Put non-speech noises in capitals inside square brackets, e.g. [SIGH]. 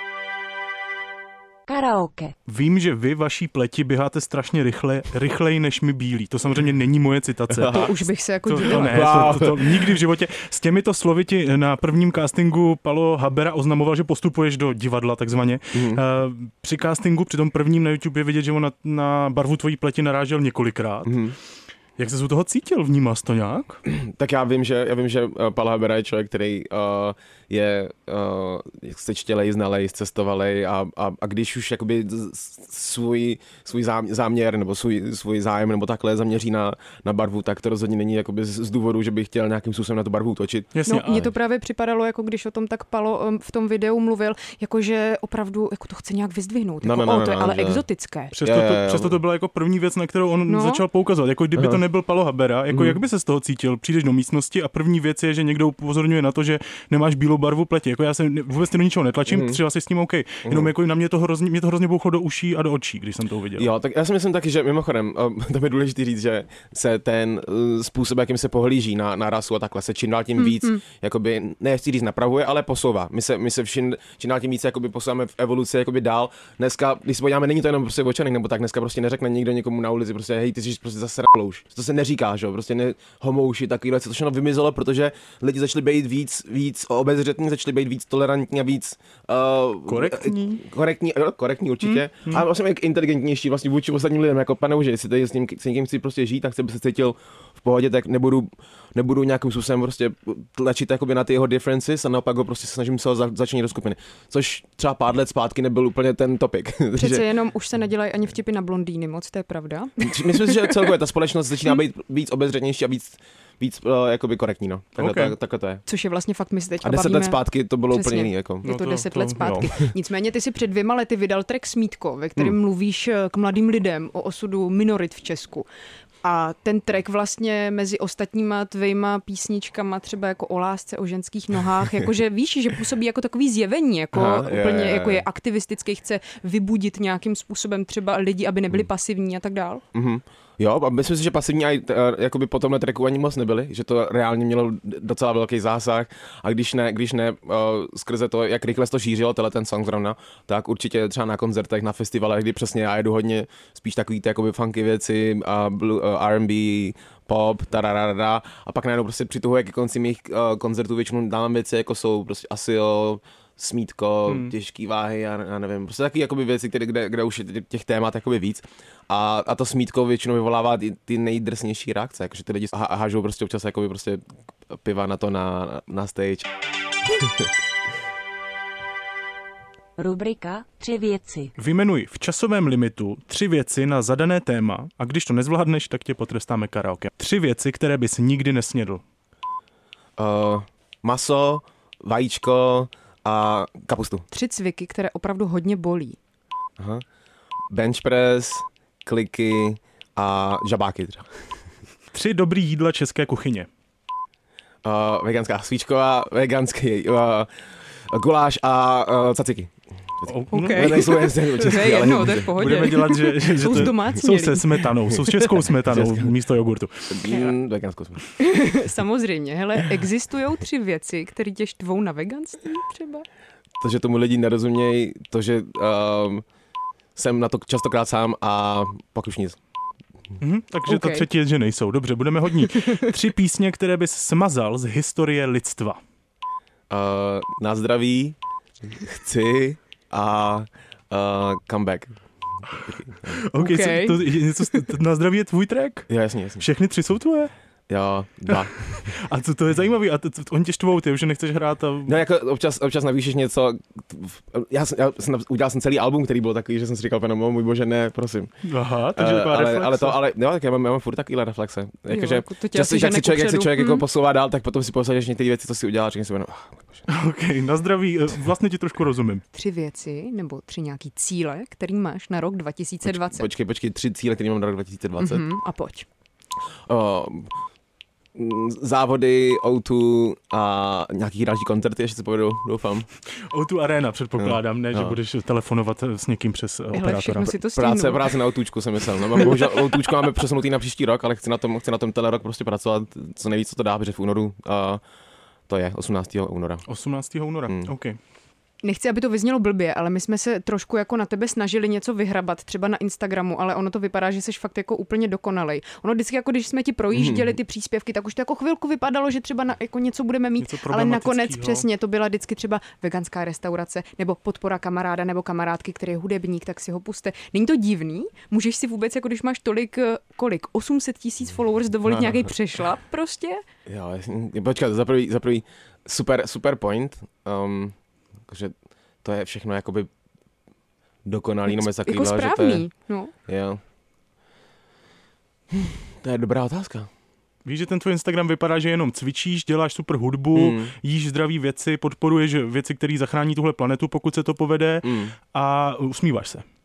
Karaoke. Vím, že vy vaší pleti běháte strašně rychle, rychleji než my bílí. To samozřejmě není moje [LAUGHS] citace. To už bych se jako To, to divila. ne, to, to, to, nikdy v životě. S těmito slovy ti na prvním castingu Palo Habera oznamoval, že postupuješ do divadla takzvaně. Mhm. Mm. Při castingu, při tom prvním na YouTube je vidět, že on na, na barvu tvojí pleti narážel několikrát. Mhm. Mm. Jak se u toho cítil? Vnímal jsi to nějak? [CLEARS THROAT] Tak já vím, že, já vím, že eh, Pal Habera je člověk, který uh, je uh, sečtělej, znalej, cestovalej a, a, a když už jakoby z- z- svůj, svůj zám- záměr nebo svůj, svůj zájem nebo takhle zaměří na, na barvu, tak to rozhodně není jakoby z, z důvodu, že bych chtěl nějakým způsobem na tu barvu točit. Jasně, No, mně to právě připadalo, jako když o tom tak Palo um, v tom videu mluvil, jako že opravdu jako to chce nějak vyzdvihnout. No, Jako, no, no, o, to je no, ale že- exotické. Přesto, Jo, to, jo, jo. přesto to byla jako první věc, na kterou on no. No. začal poukazovat. Jako kdyby to nebyl Palo Habera, Mhm. jako jak by se z toho cítil? Přijdeš do místnosti a první věc je, že někdo upozorňuje na to, že nemáš bílou barvu pleti. Jako já se ne- vůbec do ničeho netlačím, Mhm. třeba si s ním OK. Jenom jako na mě to hrozně, mě to hrozně bouchlo do uší a do očí, když jsem to uviděl. Jo, tak já si myslím taky, že mimochodem, eh, [LAUGHS] tam je důležité říct, že se ten eh, způsob, jakým se pohlíží na, na rasu a takhle, se čím dál tím víc, jakoby, ne chci říct napravuje, ale posouvá. My se, my se všim, čím dál tím víc jakoby posouváme v evoluci jakoby dál. Dneska, když se podíváme, není to jenom prostě očanek, nebo tak dneska prostě neřekne nikdo někomu na ulici, prostě hej, ty jsi prostě zase to se neříká, že jo, prostě ne, homouši, takovýhle, co to všechno vymizelo, protože lidi začali být víc, víc obezřetní, začali být víc tolerantní a víc... Uh, Korektní. eh, Korektní, jo, korektní určitě. Hmm, A vlastně i inteligentnější vlastně vůči ostatním lidem, jako pane, že jestli tady s, ním, s někým chci prostě žít, tak chci, aby se cítil v pohodě, tak nebudu, nebudu nějakým způsobem prostě tlačit jakoby na ty jeho differences a naopak ho prostě se snažím se za, začlenit do skupiny. Což třeba pár let zpátky nebyl úplně ten [LAUGHS] topik. Přece jenom už se nedělají ani vtipy na blondýny moc, to je pravda. Myslím si, že celkově ta společnost začíná být víc obezřetnější a víc, víc uh, jakoby korektní, no. Takhle, Okay. okay. tak, takhle to je. Což je vlastně fakt, my se teďka A deset bavíme. let zpátky to bylo Přesně. úplně jiný, jako. Je No to to- 10 to- let zpátky. Nicméně ty si před dvěma lety vydal track Smítko, ve kterém hmm. mluvíš eh, k mladým lidem o osudu minorit v Česku. A ten track vlastně mezi ostatníma tvejma písničkama, třeba jako o lásce, o ženských [LAUGHS] nohách, jakože víš, že působí jako takový zjevení, jako Aha, Aha, úplně je, je, je, je. jako je aktivistický, chce vybudit nějakým způsobem třeba lidi, aby Hmm. nebyli pasivní a tak dál. Mhm. Jo, a myslím si, že pasivní aj, t- eh, jakoby po tomhle tracku ani moc nebyli, že to reálně mělo d- docela velký zásah a když ne, když ne uh, skrze to, jak rychle se to šířilo, tenhle ten song zrovna, tak určitě třeba na koncertech, na festivalech, kdy přesně já jedu hodně spíš takový ty jakoby funky věci a blu- eh, R&B, pop, tararara, a pak najednou prostě přituhuje ke konci mých uh, koncertů většinou dávám věci, jako jsou prostě Asil, smítko, hmm. těžký váhy, já, já nevím, prostě takový jakoby věci, které, kde, kde už je tě- těch témat jakoby víc. A, a to smítko většinou vyvolává ty, ty nejdrsnější reakce, jakože ty lidi há- hážou prostě občas jakoby prostě piva na to na, na stage. Rubrika Tři věci. Vymenuj v časovém limitu tři věci na zadané téma a když to nezvládneš, tak tě potrestáme karaoke. Tři věci, které bys nikdy nesnědl. Uh, maso, vajíčko a kapustu. Tři cviky, které opravdu hodně bolí. Bench press, kliky a žabáky třeba. Tři dobrý jídla české kuchyně. Uh, veganská svíčková, veganský uh, guláš a uh, caciky. no, OK. Ne, [LAUGHS] nejsou jen- To je český, ale- jedno, to je v pohodě. Budeme dělat, že, že, že Jsou to z je- domácí jsou se mělí. smetanou, jsou s českou smetanou Česká. místo jogurtu. Mm, veganskou jsme. Samozřejmě, hele, existují tři věci, které tě štvou na veganství třeba? To, že tomu lidi nerozumějí, to, že um, jsem na to častokrát sám a pak už nic. Mhm, takže okay. to OK. třetí je, že nejsou. Dobře, budeme [LAUGHS] hodní. Tři písně, které bys smazal z historie lidstva. Uh, na zdraví, chci a uh, comeback. OK, OK. co, to, je něco, s- to, na zdraví je tvůj track? Jo, jasně, jasně. Všechny tři jsou tvoje? Jo, dva. A to, to je zajímavé. A to, to, oni tě štvou, ty už je nechceš hrát a... No jako občas, občas napíšeš něco, já, jsem, já jsem, nap- udělal jsem celý album, který byl takový, že jsem si říkal, pane můj bože, ne, prosím. Aha, takže Eh, to byla ale, reflexe. ale, to, ale, jo, tak já mám, já mám furt takovýhle reflexe. Jakože, no. jako to tě často, asi jak, žene si člověk, jak se kupředu. člověk jako Hmm. posouvá dál, tak potom si posadíš některé věci, co si udělal, říkáš si, no, ah, můj bože. OK, na zdraví, eh, vlastně ti trošku rozumím. Tři věci nebo tři nějaký cíle, který máš na rok 2020. Počkej, počkej, tři cíle, které mám na rok 2020. Mm-hmm. Mhm, a pojď. závody, O2 a nějaký další koncerty, ještě se povedou, doufám. O2 Arena předpokládám, ne, že jo. budeš telefonovat eh, s někým přes eh, Hele, operátora. všechno No si to stihnu. Práce, práce na autůčku jsem myslel. No, mám- bohužel [LAUGHS] autůčko máme přesunutý na příští rok, ale chci na tom, chci na tom ten rok prostě pracovat, co nejvíc, co to dá, protože v únoru a to je 18. února. 18. února, Hmm. OK. Nechci, aby to vyznělo blbě, ale my jsme se trošku jako na tebe snažili něco vyhrabat, třeba na Instagramu, ale ono to vypadá, že jsi fakt jako úplně dokonalej. Ono vždycky, jako když jsme ti Hmm. projížděli ty příspěvky, tak už to jako chvilku vypadalo, že třeba na, jako něco budeme mít, Něco ale nakonec problematického. přesně to byla vždycky třeba veganská restaurace nebo podpora kamaráda nebo kamarádky, který je hudebník, tak si ho puste. Není to divný? Můžeš si vůbec, jako když máš tolik, eh, kolik, 800 tisíc followers, No, dovolit nějaký přešlap prostě? Jo, jasně. počkat, za prvý, za prvý super, super point, um, že to je všechno jakoby dokonalý, no bez Jako takovýhle, že to je, správný. No. jo. Hm, To je dobrá otázka. Víš, že ten tvůj Instagram vypadá, že jenom cvičíš, děláš super hudbu, Hmm. mm. jíš zdraví věci, podporuješ věci, které zachrání tuhle planetu, pokud se to povede Mm. a usmíváš se.